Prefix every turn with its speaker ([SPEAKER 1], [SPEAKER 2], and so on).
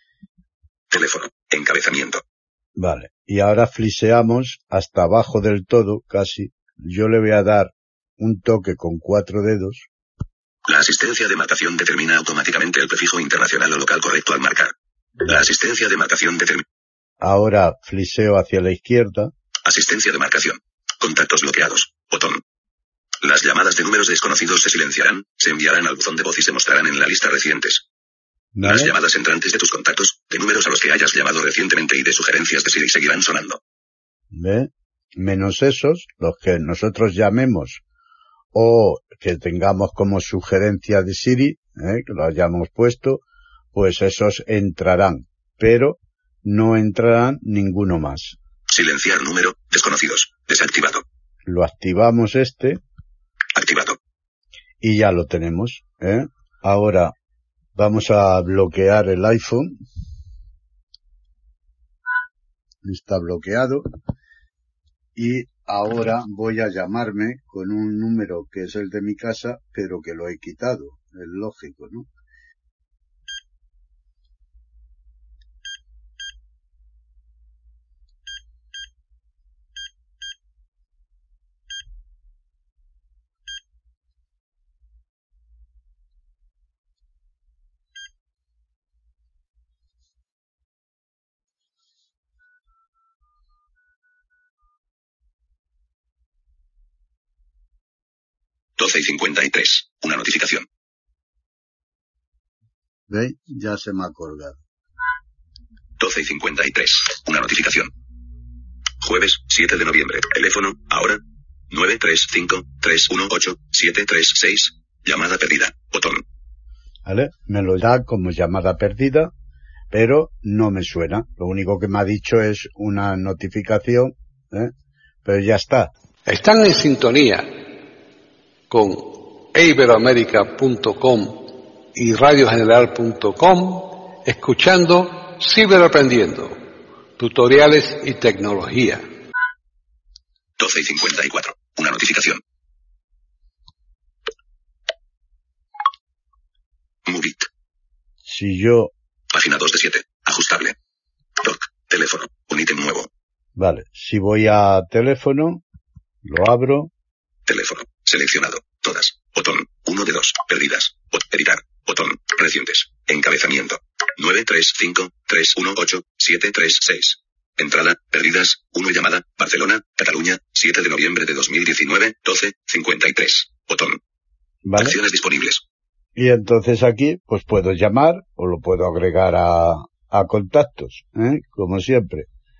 [SPEAKER 1] Teléfono. Encabezamiento.
[SPEAKER 2] Vale. Y ahora fliseamos hasta abajo del todo, casi. Yo le voy a dar un toque con cuatro dedos.
[SPEAKER 1] La asistencia de marcación determina automáticamente el prefijo internacional o local correcto al marcar. La asistencia de marcación determina.
[SPEAKER 2] Ahora fliseo hacia la izquierda.
[SPEAKER 1] Asistencia de marcación. Contactos bloqueados. Botón. Las llamadas de números desconocidos se silenciarán, se enviarán al buzón de voz y se mostrarán en la lista recientes. Las llamadas entrantes de tus contactos, de números a los que hayas llamado recientemente y de sugerencias de Siri seguirán sonando.
[SPEAKER 2] ¿Ve? Menos esos, los que nosotros llamemos o que tengamos como sugerencia de Siri, ¿eh? que lo hayamos puesto, pues esos entrarán, pero no entrarán ninguno más.
[SPEAKER 1] Silenciar número, desconocidos, desactivado.
[SPEAKER 2] Lo activamos este. Y ya lo tenemos. ¿eh? Ahora vamos a bloquear el iPhone. Está bloqueado. Y ahora voy a llamarme con un número que es el de mi casa, pero que lo he quitado. Es lógico, ¿no?
[SPEAKER 1] 12 y 53. Una notificación.
[SPEAKER 2] ¿Ve? Ya se me ha colgado.
[SPEAKER 1] 12 y 53. Una notificación. Jueves, 7 de noviembre. Teléfono, ahora. 935-318-736. Llamada perdida. Botón.
[SPEAKER 2] ¿Vale? Me lo da como llamada perdida, pero no me suena. Lo único que me ha dicho es una notificación, ¿eh? pero ya está.
[SPEAKER 3] Están en sintonía con iberoamerica.com y radiogeneral.com, escuchando Ciberaprendiendo, tutoriales y tecnología.
[SPEAKER 1] 12 y 54. Una notificación. Movit.
[SPEAKER 2] Si yo...
[SPEAKER 1] Página 2 de 7. Ajustable. Doc. Teléfono. Un ítem nuevo.
[SPEAKER 2] Vale, si voy a teléfono, lo abro.
[SPEAKER 1] Teléfono, seleccionado, todas, botón, 1 de 2, perdidas, editar, botón, recientes, encabezamiento, 935 318 736. Entrada, perdidas, 1 llamada, Barcelona, Cataluña, 7 de noviembre de 2019, 12, 53. Botón. ¿Vale? Acciones disponibles.
[SPEAKER 2] Y entonces aquí, pues puedo llamar o lo puedo agregar a, a contactos, ¿eh? como siempre.